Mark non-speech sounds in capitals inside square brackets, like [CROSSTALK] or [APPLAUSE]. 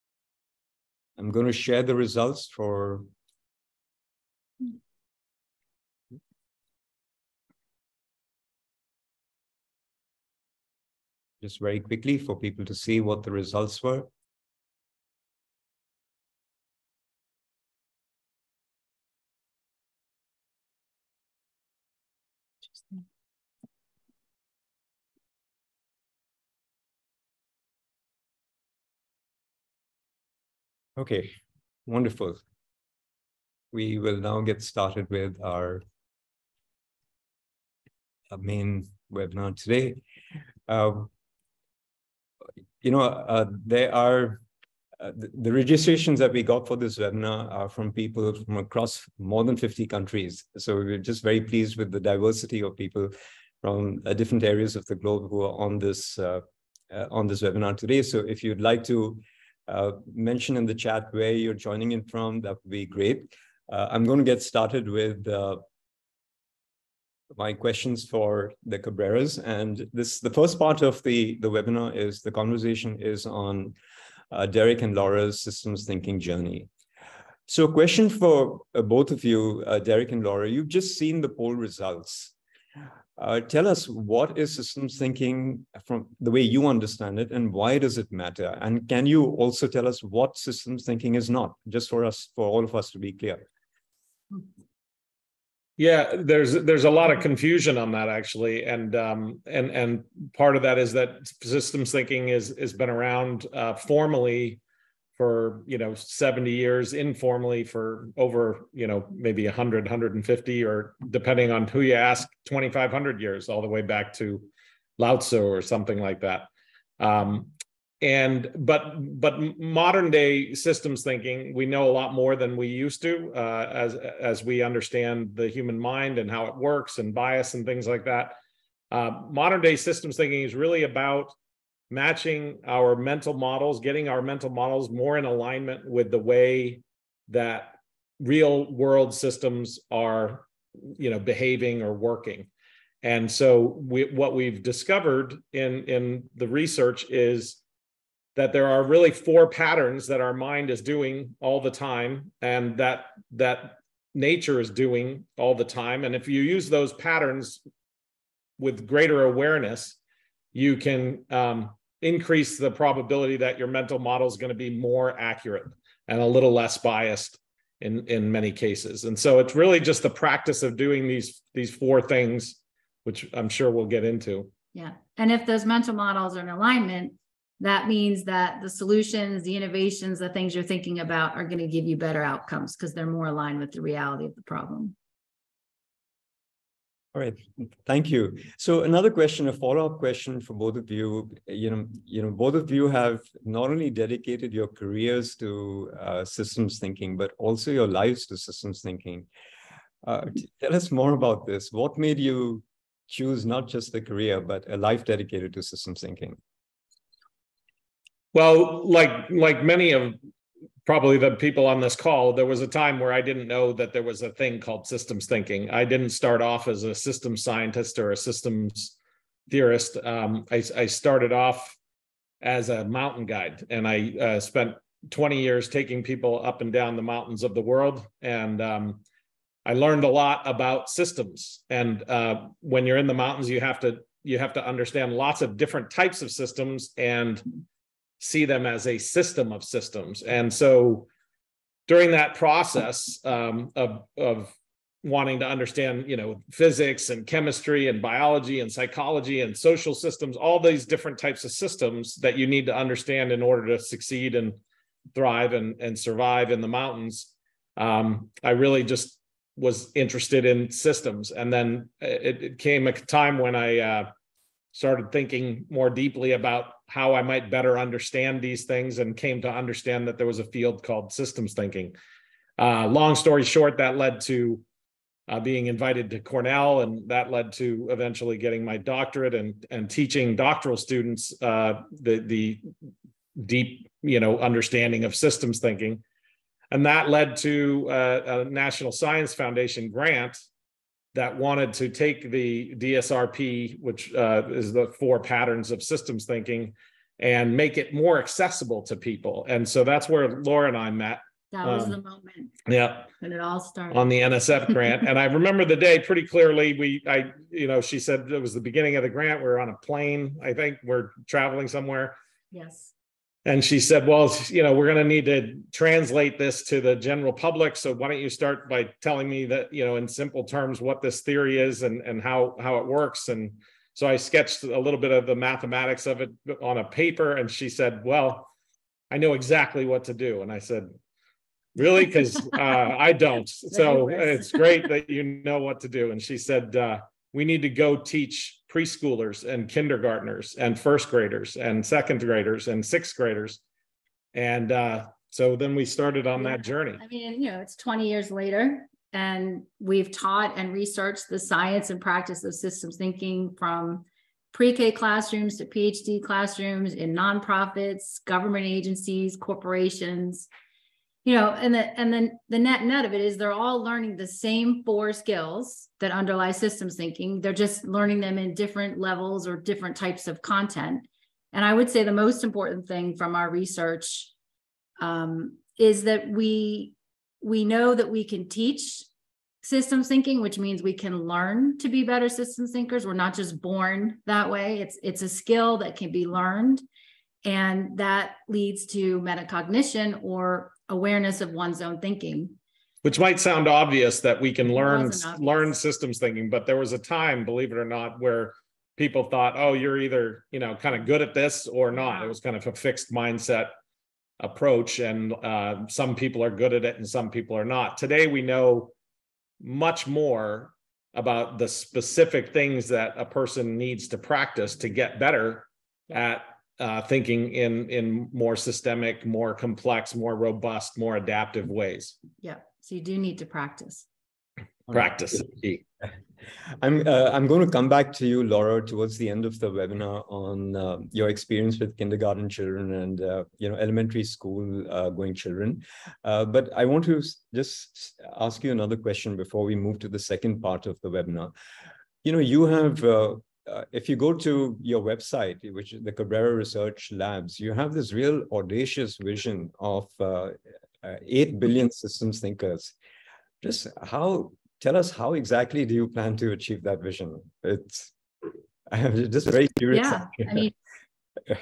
I'm going to share the results for just very quickly for people to see what the results were. Okay, wonderful. we will now get started with our, main webinar today. Uh, you know, uh, there are uh, the, the, registrations that we got for this webinar are from people from across more than 50 countries. So we're just very pleased with the diversity of people from uh, different areas of the globe who are on this uh, uh, on this webinar today. So if you'd like to uh, mention in the chat where you're joining in from, that would be great. Uh, I'm going to get started with uh, my questions for the Cabreras. And this, the first part of the, the webinar is the conversation is on uh, Derek and Laura's systems thinking journey. So a question for uh, both of you, Derek and Laura, you've just seen the poll results. Uh, tell us what is systems thinking from the way you understand it and why does it matter? And can you also tell us what systems thinking is not, just for us, for all of us to be clear? Yeah, there's there's a lot of confusion on that actually, and um, and and part of that is that systems thinking is has been around uh, formally for you know 70 years informally for over you know maybe 100 150 or depending on who you ask 2500 years all the way back to lao tzu or something like that. Um, and but but modern day systems thinking we know a lot more than we used to uh, as as we understand the human mind and how it works and bias and things like that. Uh, modern day systems thinking is really about matching our mental models getting our mental models more in alignment with the way that real world systems are you know behaving or working. And so we, what we've discovered in in the research is that there are really four patterns that our mind is doing all the time and that that nature is doing all the time. And if you use those patterns with greater awareness you can um, increase the probability that your mental model is going to be more accurate and a little less biased in in many cases. And so it's really just the practice of doing these these four things which i'm sure we'll get into. Yeah. And if those mental models are in alignment that means that the solutions, the innovations, the things you're thinking about are going to give you better outcomes because they're more aligned with the reality of the problem. All right, thank you. So another question, a follow-up question for both of you. You know, you know, both of you have not only dedicated your careers to uh, systems thinking, but also your lives to systems thinking. Uh, tell us more about this. What made you choose not just a career, but a life dedicated to systems thinking? Well, like like many of probably the people on this call, there was a time where I didn't know that there was a thing called systems thinking. I didn't start off as a systems scientist or a systems theorist. Um, I, I, started off as a mountain guide, and I uh, spent 20 years taking people up and down the mountains of the world. And um, I learned a lot about systems. And uh, when you're in the mountains, you have to you have to understand lots of different types of systems and see them as a system of systems. And so during that process um, of, of wanting to understand, you know, physics and chemistry and biology and psychology and social systems, all these different types of systems that you need to understand in order to succeed and thrive and, and survive in the mountains. Um, I really just was interested in systems. And then it, it came a time when I uh, started thinking more deeply about how I might better understand these things and came to understand that there was a field called systems thinking. Uh, long story short, that led to uh, being invited to Cornell, and that led to eventually getting my doctorate and and teaching doctoral students uh, the the deep you know understanding of systems thinking, and that led to uh, a National Science Foundation grant that wanted to take the DSRP, which uh, is the four patterns of systems thinking, and make it more accessible to people. And so that's where Laura and I met. That was um, the moment. Yeah. When it all started. On the NSF [LAUGHS] grant. and I remember the day pretty clearly. We, I, you know, she said it was the beginning of the grant. We are on a plane, I think. We're traveling somewhere. Yes and she said well you know we're going to need to translate this to the general public so why don't you start by telling me that you know in simple terms what this theory is and and how how it works and so i sketched a little bit of the mathematics of it on a paper and she said well i know exactly what to do and i said really? Because uh, I don't. [LAUGHS] So it's great that you know what to do. And she said, uh, we need to go teach preschoolers and kindergartners and first graders and second graders and sixth graders. And uh, so then we started on that journey. I mean, you know, it's 20 years later and we've taught and researched the science and practice of systems thinking from pre-K classrooms to PhD classrooms in nonprofits, government agencies, corporations. You know, and the and then the net net of it is they're all learning the same four skills that underlie systems thinking. They're just learning them in different levels or different types of content. And I would say the most important thing from our research um, is that we we know that we can teach systems thinking which means we can learn to be better systems thinkers we're not just born that way it's it's a skill that can be learned and that leads to metacognition or awareness of one's own thinking. Which might sound obvious that we can learn learn systems thinking but there was a time believe it or not where people thought oh you're either you know kind of good at this or not. It was kind of a fixed mindset approach and uh, some people are good at it and some people are not. Today we know much more about the specific things that a person needs to practice to get better at uh, thinking in in more systemic more complex more robust more adaptive ways yeah so you do need to practice practice [LAUGHS] I'm uh, I'm going to come back to you, Laura, towards the end of the webinar on uh, your experience with kindergarten children and uh, you know elementary school uh, going children. Uh, but I want to just ask you another question before we move to the second part of the webinar. You know, you have. Uh, if you go to your website, which is the Cabrera Research Labs, you have this real audacious vision of 8 billion systems thinkers. Just how tell us how exactly do you plan to achieve that vision? It's [LAUGHS] I'm just very curious. Yeah, I mean, [LAUGHS]